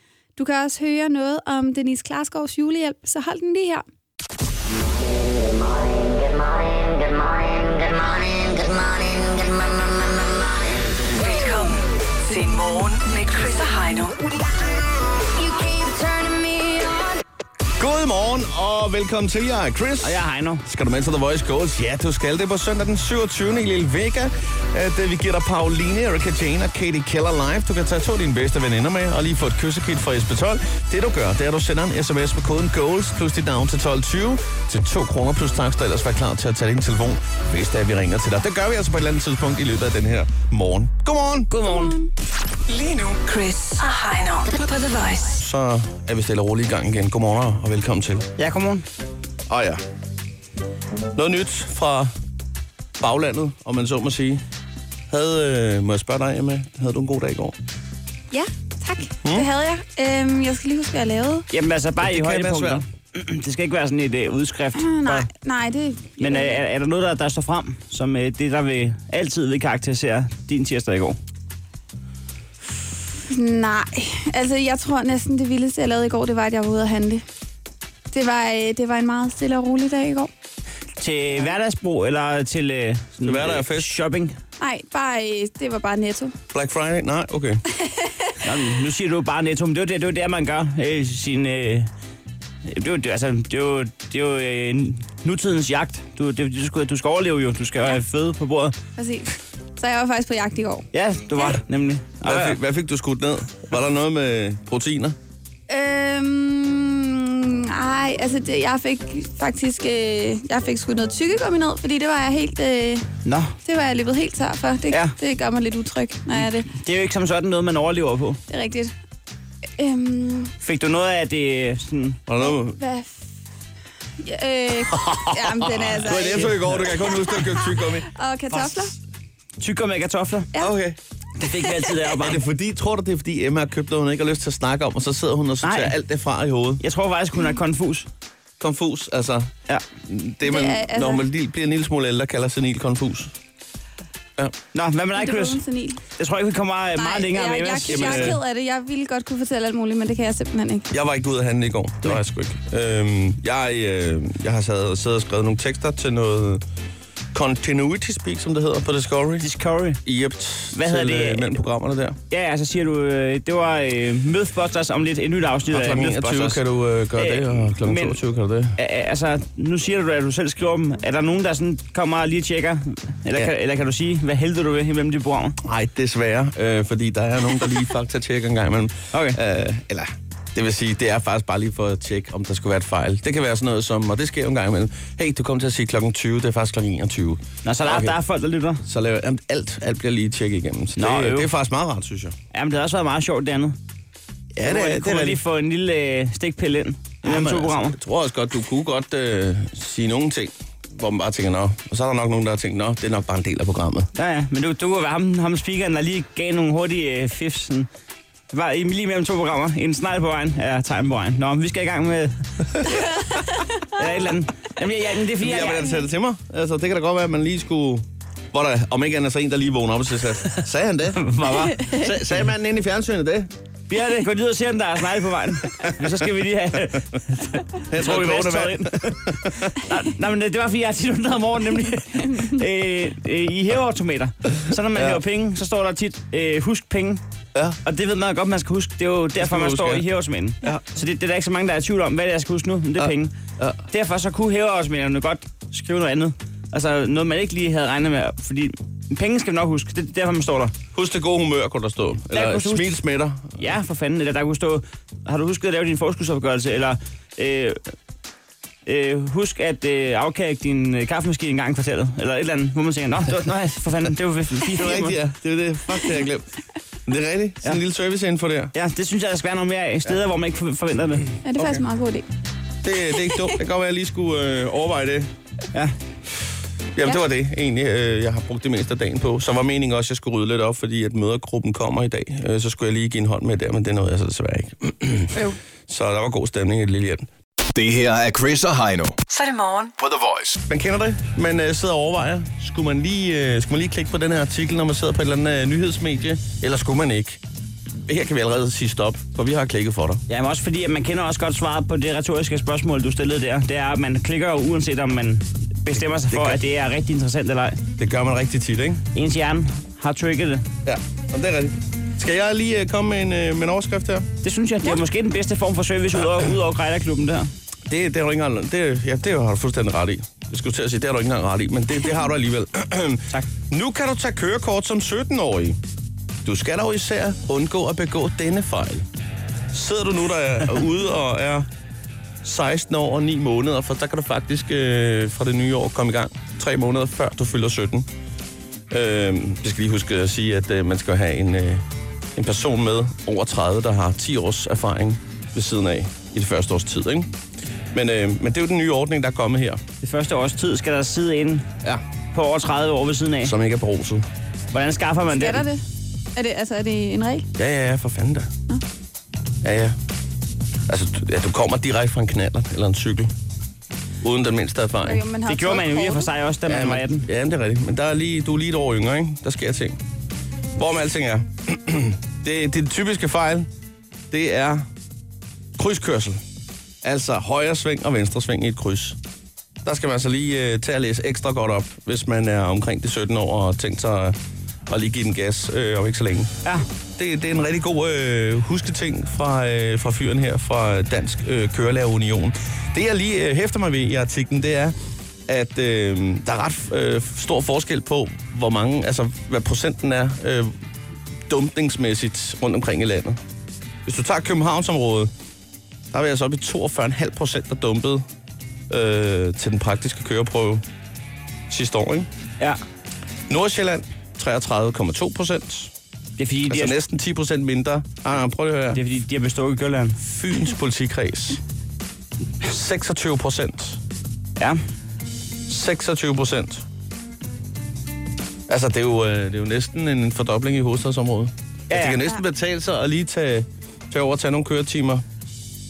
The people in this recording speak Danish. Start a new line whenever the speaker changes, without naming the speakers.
Du kan også høre noget om Denise Klarskovs julehjælp, så hold den lige her.
Good morning, good morning, good morning, good morning, good morning.
Velkommen til Morgen med Chris og Heino.
You keep turning me on.
Godmorgen og velkommen til jer, Chris.
Og jeg er Heino.
Skal du med til The Voice Goals? Ja, du skal. Det er på søndag den 27. i Lille Vega, at øh, vi giver dig Pauline, Erika Jane og Katie Keller live. Du kan tage to af dine bedste veninder med og lige få et kyssekit fra SB12. Det du gør, det er, at du sender en sms med koden GOALS plus dit navn til 1220 til 2 kroner plus takst, og ellers vær klar til at tage din telefon, hvis det er, vi ringer til dig. Det gør vi altså på et eller andet tidspunkt i løbet af den her morgen. Godmorgen.
Godmorgen.
Lige nu, Chris og Heino på The Voice.
Så er vi stille og roligt i gang igen. Godmorgen og velkommen til.
Ja, godmorgen.
Åh oh, ja. Noget nyt fra baglandet, om man så må sige. Havde, øh, må jeg spørge dig, Emma, havde du en god dag i går?
Ja, tak. Mm. Det havde jeg. Øhm, jeg skal lige huske, hvad jeg lavede.
Jamen altså, bare
Det
i
kan være
højdepunkter. Det skal ikke være sådan et øh, udskrift.
Mm, Nej,
Bare-
nej, det...
Men øh, er, er der noget, der, der står frem, som øh, det, der vil, altid vil karakterisere din tirsdag i går?
Nej, altså jeg tror næsten det vildeste, jeg lavede i går, det var, at jeg var ude at handle. Det var, øh, det var en meget stille og rolig dag i går.
Til hverdagsbrug eller til, øh, sådan,
hverdag og
øh,
fest.
shopping?
Nej, bare, øh, det var bare netto.
Black Friday? Nej, okay.
Nå, men nu siger du bare netto, men det er jo det, det, er jo det man gør. Øh, sin, øh, det er jo, det, altså, det er jo, det er jo øh, nutidens jagt. Du, det, du, skal, du skal overleve jo. Du skal have føde på bordet.
Præcis. Så jeg var faktisk på jagt i går.
Ja, du var nemlig.
Hvad fik, hvad fik du skudt ned? Var der noget med proteiner?
Øhm, nej, altså det, jeg fik faktisk øh, jeg fik skudt noget tykkegummi ned, fordi det var jeg helt, øh,
Nå,
det var jeg løbet helt tør for. Det, ja.
Ja.
det gør mig lidt utryg, når jeg er det.
det er jo ikke som sådan noget, man overlever på.
Det er rigtigt. Øhm,
Fik du noget af det øh, sådan...
Var der noget med...
hvad... F- ja, øh, jamen, den er altså...
Du var i Netto i går, du kan kun huske, at du købte tyggegummi.
Og kartofler?
Tykker med kartofler?
Ja.
Okay.
Det fik vi altid
Er
deroppe.
det fordi, tror du, det er fordi Emma har købt noget, hun ikke har lyst til at snakke om, og så sidder hun og
Nej.
sorterer alt det fra i hovedet?
Jeg tror faktisk, hun er konfus.
Konfus, altså
Ja.
det, man, det
er,
er,
altså-
altså... når man lille- bliver en lille smule ældre, kalder senil konfus.
Nå, hvad med dig,
Det var
Chris?
hun senil.
Jeg tror ikke, vi kommer øh, meget længere med
jeg, jeg,
Emmas.
jeg, jeg er ked af det. Jeg ville godt kunne fortælle alt muligt, men det kan jeg simpelthen ikke.
Jeg var ikke ude at handle i går. Det var jeg sgu ikke. Øhm, jeg, øh, jeg har sad, siddet og skrevet nogle tekster til noget continuity speak, som det hedder på Discovery.
Discovery.
Yep,
Hvad hedder
til,
det?
Øh, mellem programmerne der.
Ja, ja, så siger du, øh, det var øh, Mythbusters om lidt et nyt afsnit
Og
af
kl. 21
Mythbusters.
kan du øh, gøre
Øh,
det, og kl.
men-
22 kan du det.
Æ, altså, nu siger du, at du selv skriver dem. Er der nogen, der sådan kommer og lige tjekker? Eller,
Ja.
ja. kan, eller kan du sige, hvad helvede du ved imellem de programmer?
Nej, desværre, øh, fordi der er nogen, der lige faktatjekker en gang imellem.
Okay.
Øh, eller, det vil sige, det er faktisk bare lige for at tjekke, om der skulle være et fejl. Det kan være sådan noget som, og det sker jo en gang imellem. Hey, du kom til at sige klokken 20, det er faktisk klokken 21.
Nå, så der, okay. der er folk, der lytter.
Så laver, jamen, alt, alt bliver lige tjekket igennem. Så
Nå,
det,
øv.
det, er faktisk meget rart, synes jeg.
Jamen, det har også været meget sjovt, det andet.
Ja,
kunne,
det,
man-
er- det,
kunne
er
man lige
rigtigt.
få en lille øh, stikpille ind imellem
Jamen,
to
altså,
programmer?
Jeg tror også godt, du kunne godt øh, sige nogle ting, hvor man bare tænker, nå. Og så er der nok nogen, der har tænkt, nå, det er nok bare en del af programmet.
Ja, ja, men du, du kunne være ham, ham speakeren, der lige gav nogle hurtige øh, fifs. Sådan. Det var i- lige mellem to programmer. En snegl på vejen, ja, tegn på vejen. Nå, men vi skal i gang med... eller et eller andet. Jamen, ja, ja, men det er fordi,
Ja,
jeg,
ja.
jeg,
Jamen, det til mig. Altså, det kan da godt være, at man lige skulle... Hvor der, om ikke andet, så en, der lige vågner op og siger, sagde han det?
Hvad var?
Sag, sagde manden inde i fjernsynet det?
Bjørn, gå lige ud og se, om der er snegle på vejen. Men så skal vi lige have...
Jeg
Tror vi vågner ind. nej, nej, men det det var, fordi jeg har tit undret om morgenen, nemlig. øh, øh, I hæveautomater. Så når man
Ja.
hæver penge, så står der tit, øh, husk penge.
Ja.
Og det ved man godt, man skal huske. Det er jo derfor,
man
man
huske,
står
ja.
i hæveautomaten.
Ja.
Så det, det er der ikke så mange, der er i tvivl om, hvad det er, jeg skal huske nu. Men det er
Ja.
penge.
Ja.
Derfor så kunne hæveautomaterne godt skrive noget andet. Altså noget, man ikke lige havde regnet med. Fordi penge skal vi nok huske. Det er derfor, man står der.
Husk det gode humør, kunne der stå. Eller
kunne
ja,
du huske-
smil smitter.
Ja, for fanden. Eller der kunne stå, har du husket at lave din forskudsopgørelse? Eller øh, øh, husk at øh, afkage din øh, kaffemaskine en gang i kvartalet. Eller et eller andet, hvor man tænker, nå, det var, nej, for fanden, det var fint.
Det er rigtigt, ja. Det er det. Fuck, det har jeg glemt. Men det er rigtigt. Sådan en
Ja.
lille serviceinfo der.
Ja, det synes jeg, der skal være noget mere af. Steder, ja. hvor man ikke for- forventer det.
Ja, det er okay. faktisk en meget god idé.
Det, det er ikke dumt. Det kan godt være, at jeg lige skulle øh, overveje det.
Ja.
Jamen,
Ja.
ja. det var det egentlig, øh, jeg har brugt det meste af dagen på. Så var meningen også, at jeg skulle rydde lidt op, fordi at mødergruppen kommer i dag. Øh, så skulle jeg lige give en hånd med der, men det nåede jeg så desværre ikke.
Jo.
Så der var god stemning i det lille hjem.
Det her er Chris og Heino
Så er det morgen.
på The Voice.
Man kender det. Man øh, sidder og overvejer, skulle man, lige, øh, skulle man lige klikke på den her artikel, når man sidder på et eller andet øh, nyhedsmedie, eller skulle man ikke? Her kan vi allerede sige stop, for vi har klikket for dig.
Ja, men også fordi, at man kender også godt svaret på det retoriske spørgsmål, du stillede der. Det er, at man klikker jo uanset om man bestemmer sig
Det
for,
gør-
at det er rigtig interessant eller ej.
Det gør man rigtig tit, ikke?
Ens hjerne har trigget det.
Ja, og det er rigtigt. Skal jeg lige øh, komme med en, øh, med en overskrift her?
Det synes jeg, det er måske den bedste form for service ud over, ud over Grejlerklubben der.
Det, det har du ikke engang... Det, ja, det har du fuldstændig ret i. Jeg skulle til at sige, det har du ikke engang ret i, men det, det har du alligevel.
Tak.
Nu kan du tage kørekort som 17-årig. Du skal dog især undgå at begå denne fejl. Sidder du nu der er ude og er 16 år og 9 måneder, for der kan du faktisk øh, fra det nye år komme i gang. 3 måneder før du fylder 17. Øh, jeg skal lige huske at sige, at øh, man skal have en, øh, en person med over 30, der har 10 års erfaring ved siden af i det første års tid. Ikke? Men, øh, men det er jo den nye ordning, der er kommet her.
Det første års tid skal der sidde ind
Ja.
på over 30 år ved siden af.
Som ikke er beruset.
Hvordan skaffer man
Skal
den?
der det? Er det, altså, er det en regel?
Ja, ja, ja, for fanden da. Ja, ja. Altså, du, ja, du kommer direkte fra en knaller eller en cykel. Uden den mindste erfaring.
Okay, man har
Det gjorde man jo i og for sig også, da man
ja,
var
men-
18.
Ja, men det er rigtigt. Men der er lige, du er lige et år yngre, ikke? Der sker ting. Hvor med alting er. det, det typiske fejl, det er krydskørsel. Altså højre sving og venstre sving i et kryds. Der skal man altså lige øh, tage og læse ekstra godt op, hvis man er omkring de 17 år og tænkt sig at, at lige give den gas øh, om ikke så længe.
Ja,
Det, det er en rigtig god øh, husketing fra, øh, fra fyren her fra Dansk øh, Kørelærer Union. Det, jeg lige øh, hæfter mig ved i artiklen, det er, at øh, der er ret øh, stor forskel på, hvor mange, altså hvad procenten er øh, dumpningsmæssigt rundt omkring i landet. Hvis du tager Københavnsområdet, der er vi altså oppe i 42,5 procent, der dumpede øh, til den praktiske køreprøve sidste år. Ikke?
ja.
Nordsjælland, 33,2 procent.
Det er fordi, de,
Altså
er,
næsten 10 procent mindre. Ah, nej, prøv lige at høre. her.
det er, fordi, de er bestukket i Gølland.
Fyns politikreds. 26 procent.
Ja.
26 procent. Altså, det er, jo, øh, det er jo næsten en fordobling i hovedstadsområdet. Ja,
Ja,
ja. Det
ja.
kan næsten betale sig at lige tage, tage over og tage nogle køretimer